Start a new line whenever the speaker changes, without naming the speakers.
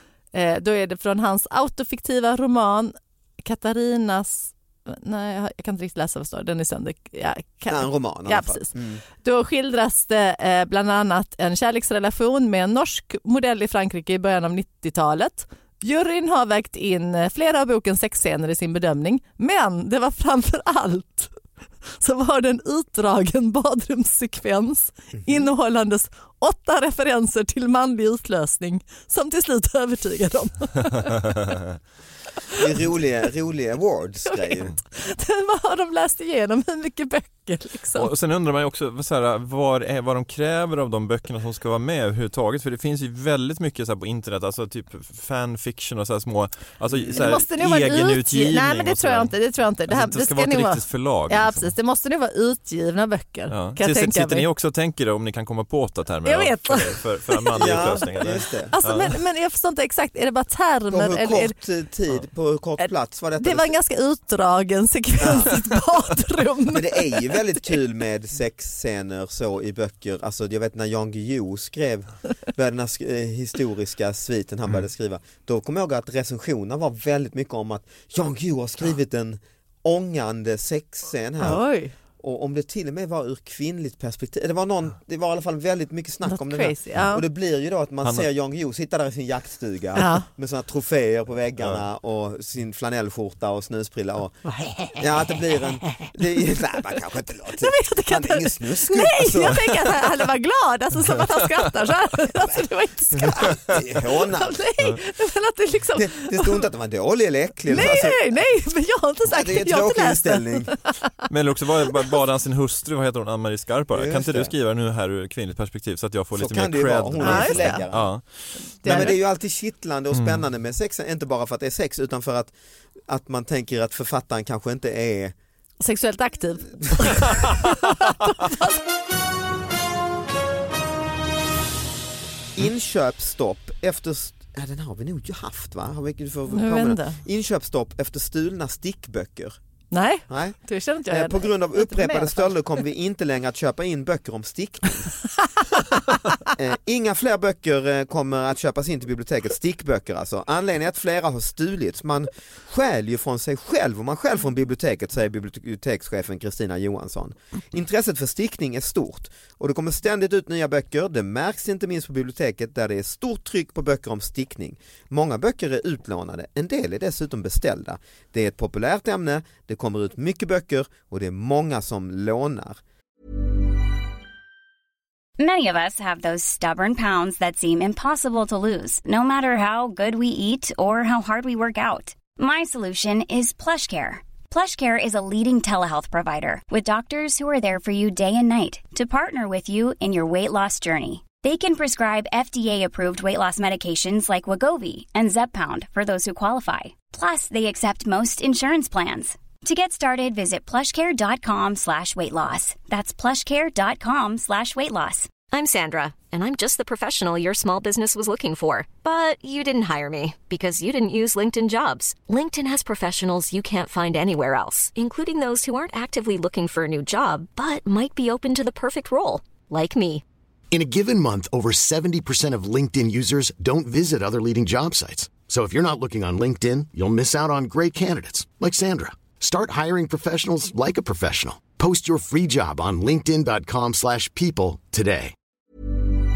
Eh, då är det från hans autofiktiva roman Katarinas... Nej, jag har- jag kan inte riktigt läsa vad det står. Den är sönder. Ja, Ka-
Ja, en roman i
Ja,
alla fall.
precis.
Mm.
Då skildras det eh, bland annat en kärleksrelation med en norsk modell i Frankrike i början av 90-talet. Juryn har vägt in eh, flera av bokens sexscener i sin bedömning, men det var framför allt så var det en utdragen badrumssekvens
Mhm.
innehållandes åtta referenser till manlig utlösning som till slut övertygade dem.
Det är roliga, roliga awards grejer.
Det var de läst igenom hur mycket böcker liksom.
Och sen undrar man ju också vad så här, vad, är, vad de kräver av de böckerna som ska vara med överhuvudtaget. För det finns ju väldigt mycket så här på internet, alltså typ fanfiction och så här små, alltså så
Mm, Det
här,
måste nog vara en
egenutgivning.
utgiv- Nej men det
och så
tror
där.
jag inte. Det tror jag inte. Det, här,
alltså, det ska
det
vara ett
nog vara-
riktigt förlag.
Ja
liksom.
precis, det måste nu vara utgivna böcker.
Ja.
Kan jag
Sitter,
tänka
sitter
mig.
ni också och tänker det om ni kan komma på åtta termer
Jag
va?
vet.
för, för, för manlig utlösning?
Ja,
eller?
just det.
Alltså, men, men jag förstår inte exakt, är det bara
På
termer?
hur
Eller, är,
kort eh, tid, på hur kort plats var detta?
det var en ganska utdragen sekvens i ett badrum.
Men det är ju väldigt kul med sexscener så i böcker. Alltså jag vet när Jan Guillou skrev började den här sk- eh, historiska sviten han började skriva. Då kommer jag ihåg att recensionerna var väldigt mycket om att Jan Guillou har skrivit en ångande sexscen här.
Oj.
och om det till och med var ur kvinnligt perspektiv. Det var, någon, det var i alla fall väldigt mycket snack
Något
om det där.
crazy. Ja.
Och det blir ju då att man
Han-
ser Jan Guillou sitta där i sin jaktstuga
Ja.
med sådana troféer på väggarna och sin flanellskjorta och snusbrilla. Och, ja, att det blir en... Det, nej, man kanske inte låter...
det kan
Han
inte-
är ingen snuskig.
Nej,
alltså.
jag tänker att han- han var glad, alltså som att han skrattar så här. Alltså det var inte skratt.
Det är hånad.
Nej, men att det liksom...
Det, det stod inte att den var dålig eller äcklig.
Nej,
Alltså,
nej, nej, men jag har inte sagt
det är en
jag har inte
tråkig
läst det.
inställning.
Men eller också var- bara- bad han sin hustru, vad heter hon, Ann-Marie Skarp bara,
Just
kan inte
det.
du skriva nu här ur kvinnligt perspektiv så att jag får
Så
lite
kan det
mer
ju
cred?
vara, hon
Ja,
är
just det.
förläggare.
ja.
Nej, men det är ju alltid kittlande och spännande med sex, inte bara för att det är sex utan för att, att man tänker att författaren kanske inte är
Sexuellt aktiv.
inköpsstopp efter, ja den har vi nog ju haft va? Har vi, du får
Nu
påminna.
vänder.
Inköpsstopp efter stulna stickböcker.
Nej,
Nej.
det känner inte jag.
Eh,
igen.
På grund av
Inte med i alla
upprepade
fall.
stölder kommer vi inte längre att köpa in böcker om stickning. Eh, Inga fler böcker eh, kommer att köpas in till biblioteket, stickböcker alltså. Anledningen är att flera har stulits. Man stjäl ju från sig själv och man stjäl från biblioteket säger bibliotekschefen Kristina Johansson. Intresset för stickning är stort och det kommer ständigt ut nya böcker. Det märks inte minst på biblioteket där det är stort tryck på böcker om stickning. Många böcker är utlånade, en del är dessutom beställda. Det är ett populärt ämne, det kommer ut mycket böcker och det är många som lånar.
Many of us have those stubborn pounds that seem impossible to lose, no matter how good we eat or how hard we work out. My solution is PlushCare. PlushCare is a leading telehealth provider with doctors who are there for you day and night to partner with you in your weight loss journey. They can prescribe FDA-approved weight loss medications like Wagovi and Zepbound for those who qualify. Plus, they accept most insurance plans. To get started, visit plushcare.com slash weight loss. That's plushcare.com slash weight loss.
I'm Sandra, and I'm just the professional your small business was looking for. But you didn't hire me because you didn't use LinkedIn jobs. LinkedIn has professionals you can't find anywhere else, including those who aren't actively looking for a new job but might be open to the perfect role, like me.
In a given month, over 70% of LinkedIn users don't visit other leading job sites. So if you're not looking on LinkedIn, you'll miss out on great candidates like Sandra. Start hiring professionals like a professional. Post your free job on linkedin.com/people slash people today.